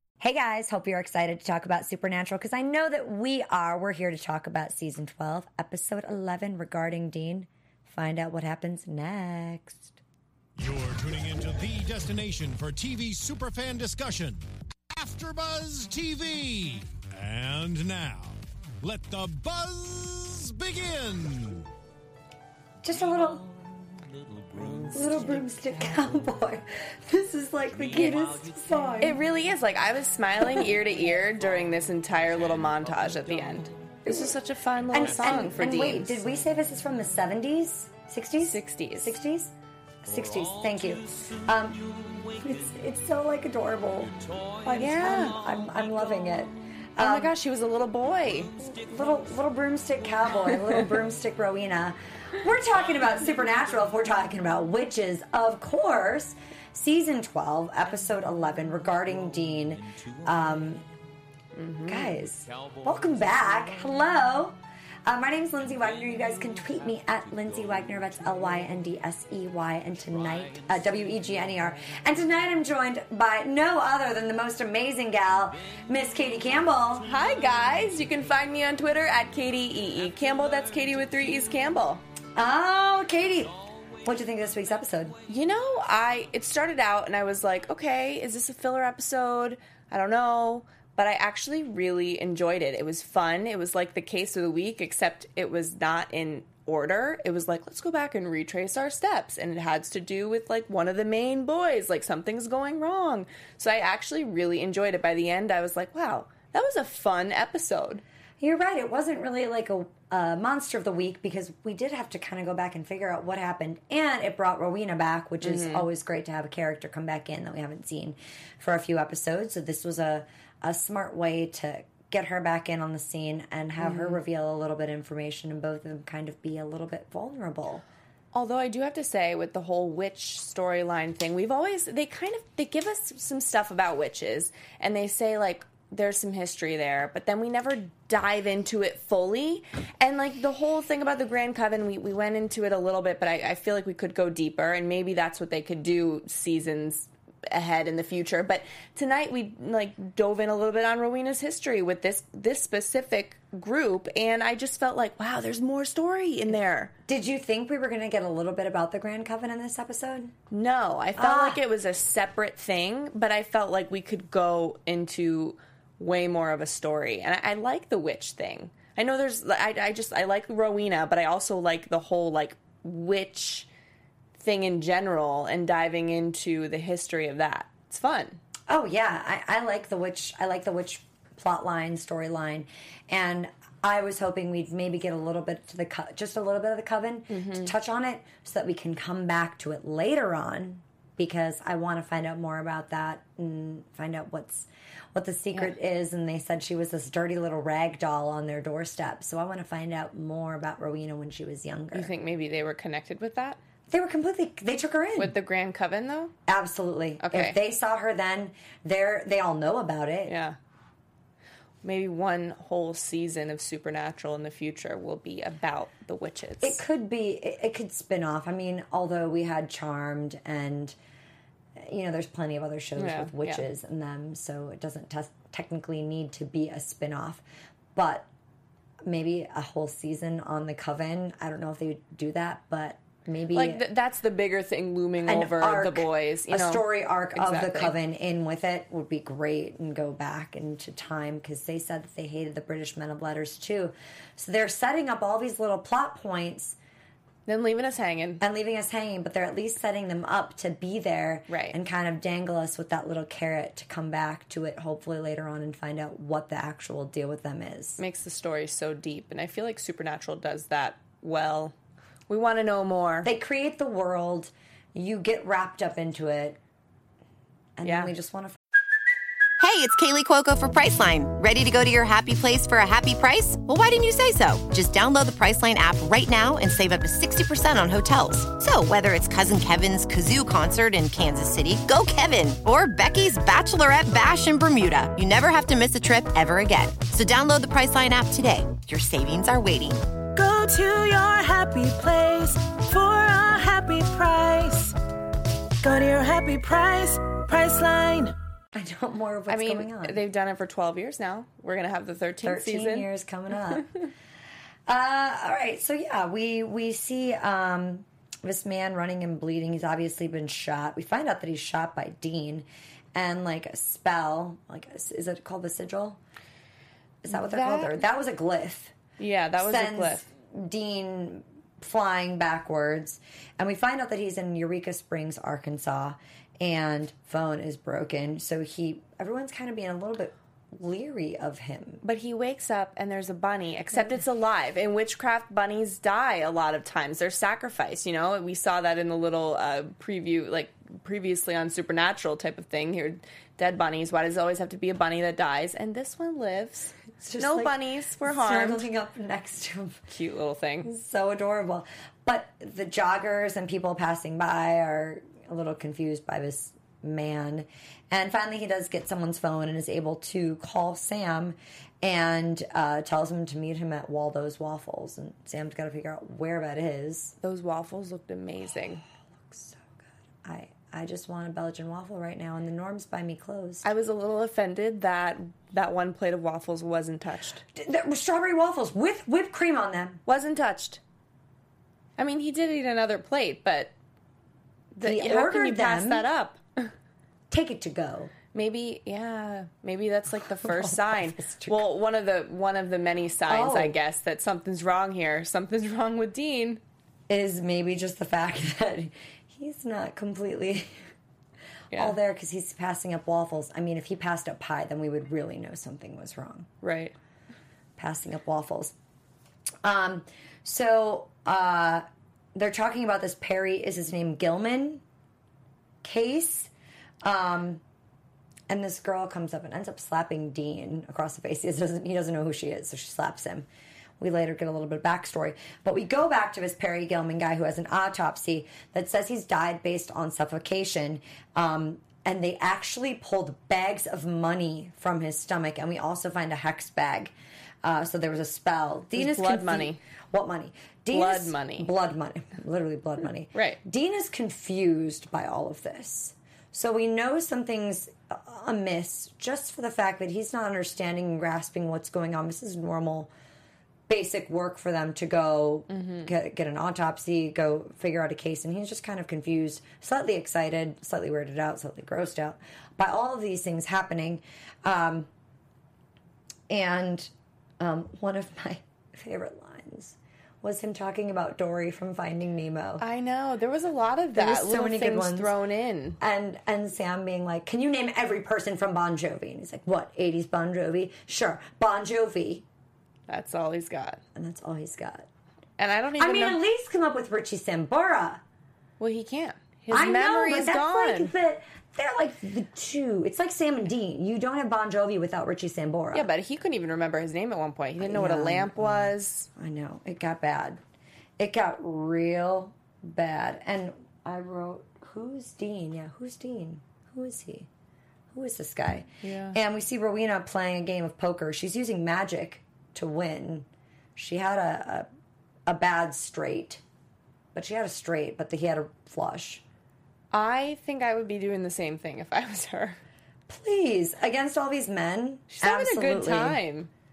Hey guys, hope you're excited to talk about Supernatural because I know that we are. We're here to talk about season 12, episode 11 regarding Dean. Find out what happens next. You're tuning into the destination for TV superfan discussion, AfterBuzz TV. And now, let the buzz begin. Just a little Little broomstick cowboy. This is like the cutest song. It really is. Like I was smiling ear to ear during this entire little montage at the end. This is such a fun little song and, for and Dean. wait, did we say this is from the 70s? 60s? 60s. 60s? 60s. Thank you. Um, it's it's so like adorable. Like, Yeah. I'm, I'm, I'm loving it. oh my Um, gosh, he was a little boy. little little broomstick cowboy, little broomstick Rowena. We're talking about supernatural. If we're talking about witches, of course. Season twelve, episode eleven, regarding Dean. Um, Guys, welcome back. Hello. Uh, my name is Lyndsey Wegner. You guys can tweet me at Lyndsey Wegner. That's L Y N D S E Y. And tonight, uh, W E G N E R. And tonight I'm joined by no other than the most amazing gal, Miss Katie Campbell. Hi guys, you can find me on Twitter at Katie E E Campbell. That's Katie with three E's Campbell. Oh, Katie. What'd you think of this week's episode? You know, I it started out and I was like, okay, is this a filler episode? I don't know. But I actually really enjoyed it. It was fun. It was like the case of the week, except it was not in order. It was like, let's go back and retrace our steps. And it has to do with like one of the main boys, like something's going wrong. So I actually really enjoyed it. By the end, I was like, wow, that was a fun episode. You're right. It wasn't really like a, a monster of the week because we did have to kind of go back and figure out what happened. And it brought Rowena back, which is mm-hmm. always great to have a character come back in that we haven't seen for a few episodes. So this was a, a smart way to get her back in on the scene and have her mm-hmm. reveal a little bit of information and both of them kind of be a little bit vulnerable. Although I do have to say, with the whole witch storyline thing, we've always they kind of they give us some stuff about witches, and they say like there's some history there, but then we never dive into it fully. And like the whole thing about the Grand Coven, we, we went into it a little bit, but I, I feel like we could go deeper, and maybe that's what they could do seasons ahead in the future. But tonight we like dove in a little bit on Rowena's history with this this specific group, and I just felt like, wow, there's more story in there. Did you think we were going to get a little bit about the Grand Coven in this episode? No, I felt Ah. like it was a separate thing, but I felt like we could go into way more of a story. And I, I like the witch thing. I know there's, I, I just, I like Rowena, but I also like the whole like witch thing in general and diving into the history of that. It's fun. Oh yeah, I, I like the witch. I like the witch plot line, storyline, and I was hoping we'd maybe get a little bit to the co- just a little bit of the coven to mm-hmm. touch on it, so that we can come back to it later on. Because I want to find out more about that and find out what's what the secret is. And they said she was this dirty little rag doll on their doorstep. So I want to find out more about Rowena when she was younger. You think maybe they were connected with that? they were completely. They took her in. With the Grand Coven though? Absolutely. Okay. If they saw her then, they're they all know about it. Yeah. Maybe one whole season of Supernatural in the future will be about the witches. It could be. It, it could spin off. I mean, although we had Charmed, and you know, there's plenty of other shows Yeah, with witches in them, so it doesn't tes- technically need to be a spin off. But maybe a whole season on the Coven. I don't know if they would do that, but maybe like th- that's the bigger thing looming over arc, the boys. You a know? story arc of the coven in with it would be great and go back into time because they said that they hated the British Men of Letters too. So they're setting up all these little plot points Then leaving us hanging. and leaving us hanging, but they're at least setting them up to be there Right. and kind of dangle us with that little carrot to come back to it hopefully later on and find out what the actual deal with them is. Makes the story so deep, and I feel like Supernatural does that well. We want to know more. They create the world, you get wrapped up into it, and Yeah. then we just want to it's Kaley Cuoco for Priceline. Ready to go to your happy place for a happy price? Well, why didn't you say so? Just download the Priceline app right now and save up to 60% on hotels. So, whether it's Cousin Kevin's Kazoo concert in Kansas City, go Kevin, or Becky's Bachelorette Bash in Bermuda, you never have to miss a trip ever again. So, download the Priceline app today. Your savings are waiting. Go to your happy place for a happy price. Go to your happy price, Priceline. I know more of what's I mean, going on. they've done it for 12 years now. We're going to have the 13th 13 season. years coming up. uh, all right, so yeah, we we see um, this man running and bleeding. He's obviously been shot. We find out that he's shot by Dean, and like a spell, like is it called the sigil? Is that what they're called? That- Or that was a glyph. Yeah, that was a glyph. Dean flying backwards, and we find out that he's in Eureka Springs, Arkansas, and phone is broken. So he, everyone's kind of being a little bit leery of him. But he wakes up and there's a bunny, except it's alive. In witchcraft, bunnies die a lot of times. They're sacrificed, you know? We saw that in the little uh, preview, like previously on Supernatural type of thing. Here, dead bunnies. Why does it always have to be a bunny that dies? And this one lives. just No like bunnies were harmed. Snuggling up next to him. Cute little thing. So adorable. But the joggers and people passing by are a little confused by this man. And finally, he does get someone's phone and is able to call Sam and uh, tells him to meet him at Waldo's Waffles. And Sam's got to figure out where that is. Those waffles looked amazing. Looks So good. I, I just want a Belgian waffle right now, and the norms buy me clothes. I was a little offended that that one plate of waffles wasn't touched. Strawberry waffles with whipped cream on them. Wasn't touched. I mean, he did eat another plate, but the, He how can you pass them. that up? Take it to go. Maybe, yeah, maybe that's like the first sign. Well, one of the one of the many signs, Oh. I guess, that something's wrong here. Something's wrong with Dean. Is maybe just the fact that he's not completely Yeah, all there because he's passing up waffles. I mean, if he passed up pie, then we would really know something was wrong. right. Passing up waffles. Um, so uh, they're talking about this Perry is his name Gilman case. Um, and this girl comes up and ends up slapping Dean across the face. He doesn't, he doesn't know who she is, so she slaps him. We later get a little bit of backstory. But we go back to this Perry Gilman guy who has an autopsy that says he's died based on suffocation. Um, and they actually pulled bags of money from his stomach. And we also find a hex bag. Uh, so there was a spell. Dean is blood confu- money. What money? Dean Blood is- money. Blood money. Literally blood money. Right. Dean is confused by all of this. So we know something's amiss just for the fact that he's not understanding and grasping what's going on. This is normal, basic work for them to go get, get an autopsy, go figure out a case. And he's just kind of confused, slightly excited, slightly weirded out, slightly grossed out by all of these things happening. Um, and um, one of my favorite lines was him talking about Dory from Finding Nemo. I know there was a lot of that. so many good ones. thrown in. and and Sam being like, "Can you name every person from Bon Jovi?" And he's like, "What? 80s Bon Jovi? Sure, Bon Jovi." That's all he's got. And that's all he's got. And I don't even I mean, know. at least come up with Richie Sambora. well, he can't. His I know, memory but is that's gone. like the they're like the two. It's like Sam and Dean. You don't have Bon Jovi without Richie Sambora. yeah, but he couldn't even remember his name at one point. He didn't know what a lamp was. I know it got bad. It got real bad. And I wrote, "Who's Dean? Yeah, who's Dean? Who is he? Who is this guy?" Yeah. And we see Rowena playing a game of poker. She's using magic to win. She had a a, a bad straight, but she had a straight, but he had a flush. I think I would be doing the same thing if I was her. Please, against all these men, She's having a good time.